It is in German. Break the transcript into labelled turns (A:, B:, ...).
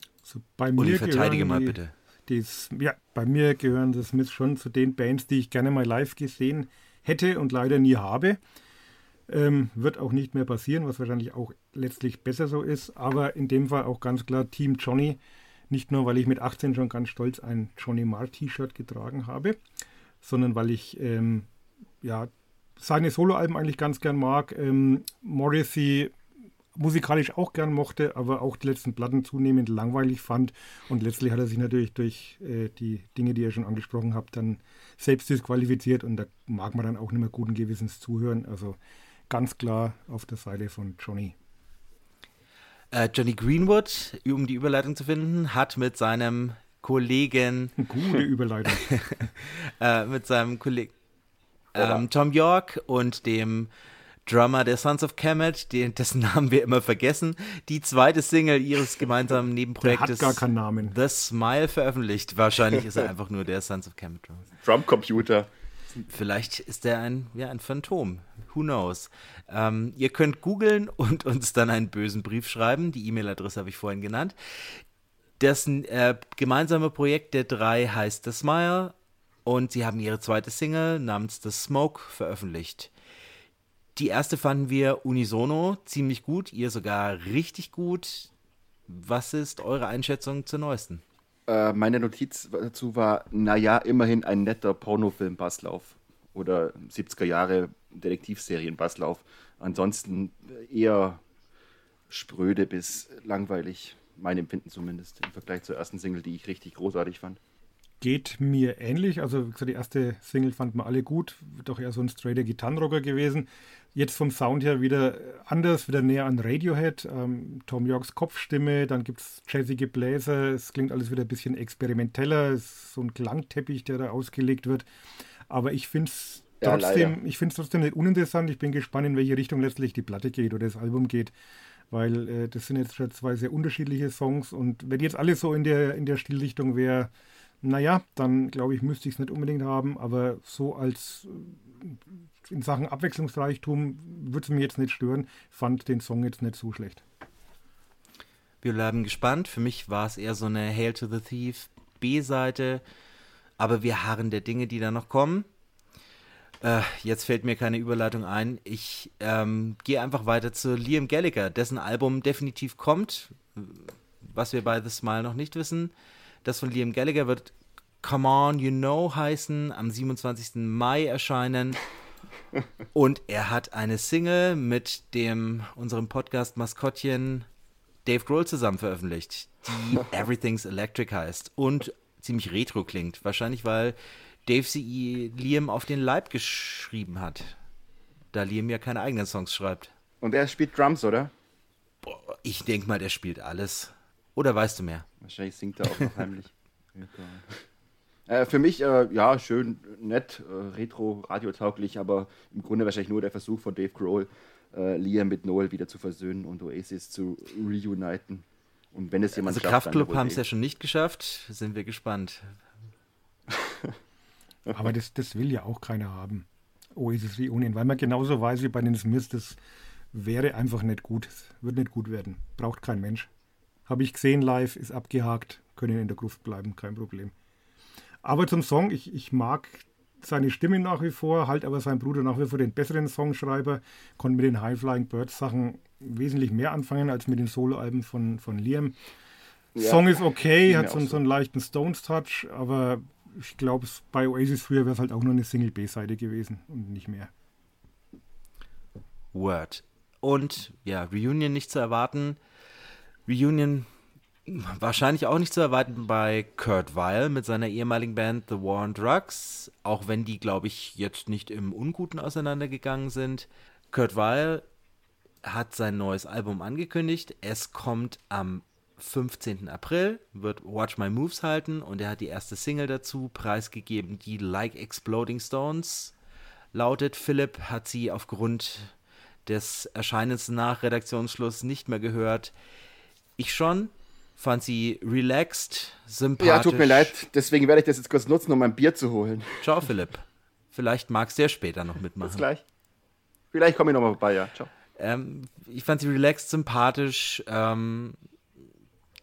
A: Also bei mir Uli, verteidige mal die, bitte. Dies, ja, bei mir gehören die Smiths schon zu den Bands, die ich gerne mal live gesehen hätte und leider nie habe. Ähm, wird auch nicht mehr passieren, was wahrscheinlich auch letztlich besser so ist. Aber in dem Fall auch ganz klar Team Johnny. Nicht nur, weil ich mit 18 schon ganz stolz ein Johnny Marr T-Shirt getragen habe, sondern weil ich ähm, ja, seine Soloalben eigentlich ganz gern mag. Ähm, Morrissey musikalisch auch gern mochte, aber auch die letzten Platten zunehmend langweilig fand. Und letztlich hat er sich natürlich durch äh, die Dinge, die ihr schon angesprochen habt, dann selbst disqualifiziert und da mag man dann auch nicht mehr guten Gewissens zuhören. Also ganz klar auf der Seite von Johnny.
B: Äh, Johnny Greenwood, um die Überleitung zu finden, hat mit seinem Kollegen.
A: Gute Überleitung.
B: äh, mit seinem Kollegen ähm, Tom York und dem Drummer der Sons of Kemet, den, dessen Namen wir immer vergessen, die zweite Single ihres gemeinsamen Nebenprojektes
A: der hat gar keinen Namen.
B: The Smile veröffentlicht. Wahrscheinlich ist er einfach nur der Sons of Kemet
C: Drummer. Drumcomputer.
B: Vielleicht ist er ein, ja, ein Phantom. Who knows? Ähm, ihr könnt googeln und uns dann einen bösen Brief schreiben. Die E-Mail-Adresse habe ich vorhin genannt. Das äh, gemeinsame Projekt der drei heißt The Smile und sie haben ihre zweite Single namens The Smoke veröffentlicht. Die erste fanden wir unisono ziemlich gut, ihr sogar richtig gut. Was ist eure Einschätzung zur neuesten?
C: Äh, meine Notiz dazu war, naja, immerhin ein netter Pornofilm-Basslauf oder 70er Jahre Detektivserien-Basslauf. Ansonsten eher spröde bis langweilig, mein Empfinden zumindest, im Vergleich zur ersten Single, die ich richtig großartig fand
A: geht mir ähnlich. Also wie gesagt, die erste Single fanden wir alle gut, doch eher so ein straighter Gitarrenrocker gewesen. Jetzt vom Sound her wieder anders, wieder näher an Radiohead. Ähm, Tom Yorks Kopfstimme, dann gibt es jazzige Bläser. Es klingt alles wieder ein bisschen experimenteller. Es ist so ein Klangteppich, der da ausgelegt wird. Aber ich finde es ja, trotzdem, trotzdem nicht uninteressant. Ich bin gespannt, in welche Richtung letztlich die Platte geht oder das Album geht. Weil äh, das sind jetzt schon zwei sehr unterschiedliche Songs. Und wenn jetzt alles so in der, in der Stilrichtung wäre, naja, dann glaube ich, müsste ich es nicht unbedingt haben, aber so als in Sachen Abwechslungsreichtum würde es mir jetzt nicht stören. Fand den Song jetzt nicht so schlecht.
B: Wir bleiben gespannt. Für mich war es eher so eine Hail to the Thief B-Seite. Aber wir harren der Dinge, die da noch kommen. Äh, jetzt fällt mir keine Überleitung ein. Ich ähm, gehe einfach weiter zu Liam Gallagher, dessen Album definitiv kommt. Was wir bei The Smile noch nicht wissen. Das von Liam Gallagher wird Come On You Know heißen, am 27. Mai erscheinen. Und er hat eine Single mit dem unserem Podcast Maskottchen Dave Grohl zusammen veröffentlicht, die Everything's Electric heißt und ziemlich retro klingt. Wahrscheinlich, weil Dave sie Liam auf den Leib geschrieben hat. Da Liam ja keine eigenen Songs schreibt.
C: Und er spielt Drums, oder?
B: Boah, ich denke mal, der spielt alles. Oder weißt du mehr?
C: Wahrscheinlich singt er auch noch heimlich. äh, für mich, äh, ja, schön, nett, äh, retro, radiotauglich, aber im Grunde wahrscheinlich nur der Versuch von Dave Grohl, äh, Liam mit Noel wieder zu versöhnen und Oasis zu reuniten. Und wenn es jemand
B: also
C: schafft,
B: Kraftclub haben es ja schon nicht geschafft, sind wir gespannt.
A: Aber das, das will ja auch keiner haben. Oasis Reunion, weil man genauso weiß wie bei den Smiths, das wäre einfach nicht gut. Es wird nicht gut werden. Braucht kein Mensch. Habe ich gesehen live, ist abgehakt, können in der Gruft bleiben, kein Problem. Aber zum Song, ich, ich mag seine Stimme nach wie vor, halt aber sein Bruder nach wie vor den besseren Songschreiber, konnte mit den High Flying Birds Sachen wesentlich mehr anfangen als mit den Soloalben von, von Liam. Ja, Song ist okay, hat so, so. einen leichten Stones-Touch, aber ich glaube, bei Oasis früher wäre es halt auch nur eine Single-B-Seite gewesen und nicht mehr.
B: Word. Und ja, Reunion nicht zu erwarten. Reunion wahrscheinlich auch nicht zu erwarten bei Kurt Weil mit seiner ehemaligen Band The War on Drugs, auch wenn die, glaube ich, jetzt nicht im Unguten auseinandergegangen sind. Kurt Weil hat sein neues Album angekündigt. Es kommt am 15. April, wird Watch My Moves halten und er hat die erste Single dazu preisgegeben, die Like Exploding Stones lautet. Philipp hat sie aufgrund des Erscheinens nach Redaktionsschluss nicht mehr gehört. Ich schon, fand sie relaxed, sympathisch. Ja,
C: tut mir leid, deswegen werde ich das jetzt kurz nutzen, um ein Bier zu holen.
B: Ciao, Philipp. Vielleicht magst du ja später noch mitmachen. Bis
C: gleich. Vielleicht komme ich nochmal vorbei, ja. Ciao.
B: Ähm, ich fand sie relaxed, sympathisch, ähm,